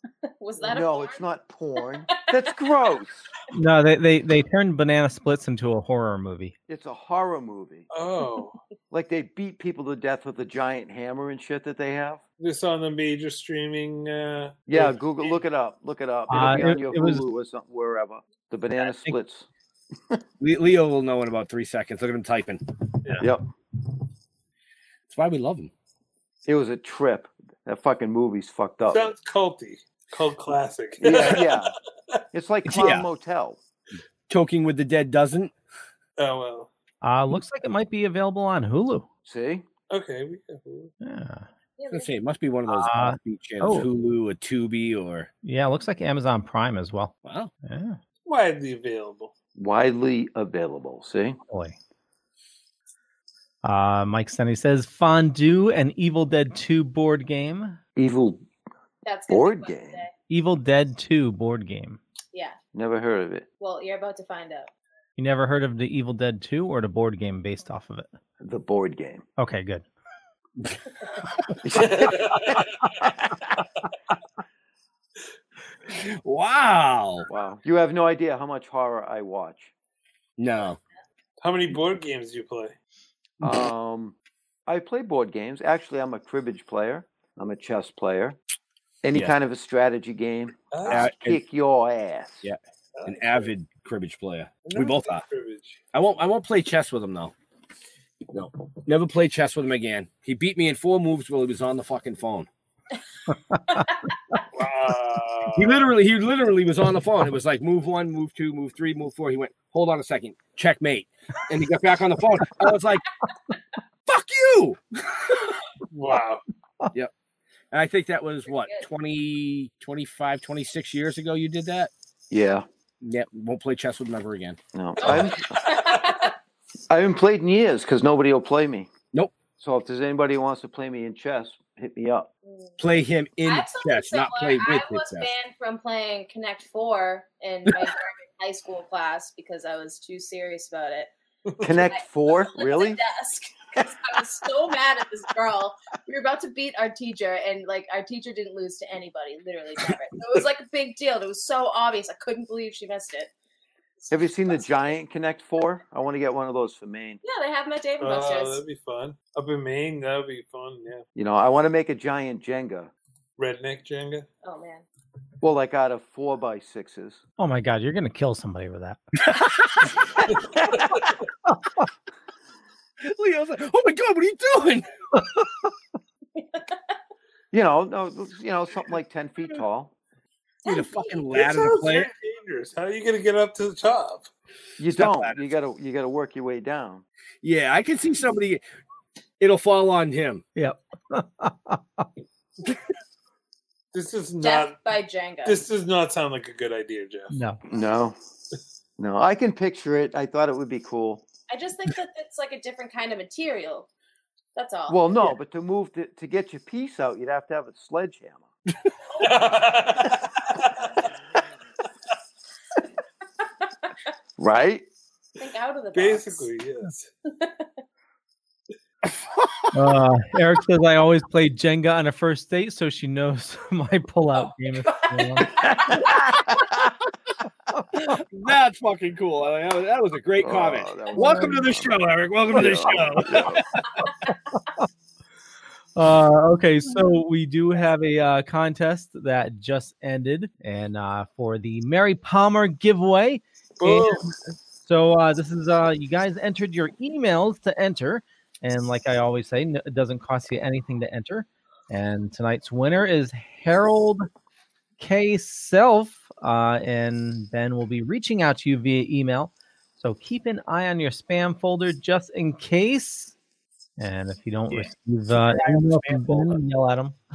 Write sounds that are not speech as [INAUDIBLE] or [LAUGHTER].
Was that no, it's [LAUGHS] not porn. That's gross. No, they, they, they turned Banana Splits into a horror movie. It's a horror movie. [LAUGHS] Oh. Like they beat people to death with a giant hammer and shit that they have. This on the major streaming. Uh, Yeah, Google, look it up. Look it up. It'll Uh, be on it- your it was- Hulu or something, wherever. The Banana Splits. Le- Leo will know in about three seconds. Look at him typing. Yep. That's why we love him. It was a trip. That fucking movie's fucked up. Sounds culty. Cult classic. Yeah, yeah. It's like Clown Yeah. Motel. Choking with the dead doesn't. [LAUGHS] Oh well. Uh, looks like it might be available on Hulu. See? Okay. We can- Yeah. I was gonna say it must be one of those Uh, offbeat channels, oh. Hulu, a Tubi, or Yeah, it looks like Amazon Prime as well. Wow. Yeah. widely available. Widely available. See? Boy. Uh, Mike Senny says Fondue and Evil Dead 2 board game. Evil That's gonna be board fun game. today. Evil Dead 2 board game. Yeah. Never heard of it. Well, you're about to find out. [LAUGHS] You never heard of the Evil Dead 2 or the board game based off of it? The board game. [LAUGHS] Okay, good. Wow. Wow. You have no idea how much horror I watch. No. How many board games do you play? Um, I play board games. Actually, I'm a cribbage player. I'm a chess player. Any Yeah. kind of a strategy game. Oh. I'll Uh, kick your ass. Yeah, an avid cribbage player. We Not both big are. cribbage. I won't. I won't play chess with him though. No, never play chess with him again. He beat me in four moves while he was on the fucking phone. Wow. He literally, he literally was on the phone. It was like move one, move two, move three, move four. He went, hold on a second, checkmate, and he got back on the phone. I was like, fuck you. Wow. Yep. And I think that was what 20, 25, 26 years ago. You did that. Yeah. Yeah, won't play chess with him ever again. No. I'm, I haven't played in years because nobody will play me. Nope. So if there's anybody who wants to play me in chess, hit me up. Play him I in the have chest, something not play similar. with I the was chest. banned from playing Connect Four in my German high school class because I was too serious about it. [LAUGHS] Connect four, at really? The desk. 'cause I was so [LAUGHS] mad at this girl. We were about to beat our teacher, and like our teacher didn't lose to anybody, literally never. So it was like a big deal. It was so obvious. I couldn't believe she missed it. Have you seen the giant Connect Four? I want to get one of those for Maine. Yeah, they have my Dave and Oh, that'd Buster's. be fun. Up in Maine, that'd be fun. Yeah. You know, I want to make a giant Jenga. Redneck Jenga. Oh man. Well, like out of four by sixes. Oh my god, you're gonna kill somebody with [LAUGHS] that. Leo's like, oh my god, what are you doing? You know, no, you know, something like [LAUGHS] ten feet tall. Need a fucking That sounds very dangerous. How are you gonna get up to the top? You don't. You gotta you gotta work your way down. Yeah, I can see somebody. It'll fall on him. Yep. [LAUGHS] This is Death not. by Jenga. This does not sound like a good idea, Jeff. No. No. No. I can picture it. I thought it would be cool. I just think that it's like a different kind of material. That's all. Well, no, but to move to, to get your piece out, you'd have to have a sledgehammer. right? Think out of the box. Basically, yes. Uh, Eric says I always play Jenga on a first date, so she knows [LAUGHS] my pullout game. If you want. That's fucking cool. I mean, that was- that was a great comment. Welcome to the show, Eric. Welcome to [LAUGHS] the show. Uh, okay, so we do have a uh, contest that just ended, and uh, for the Mary Palmer giveaway. And so uh, this is uh, you guys entered your emails to enter, and like I always say, n- it doesn't cost you anything to enter. And tonight's winner is Harold K. Self, uh, and Ben will be reaching out to you via email. So keep an eye on your spam folder just in case. And if you don't receive uh, email from Ben, yell at him.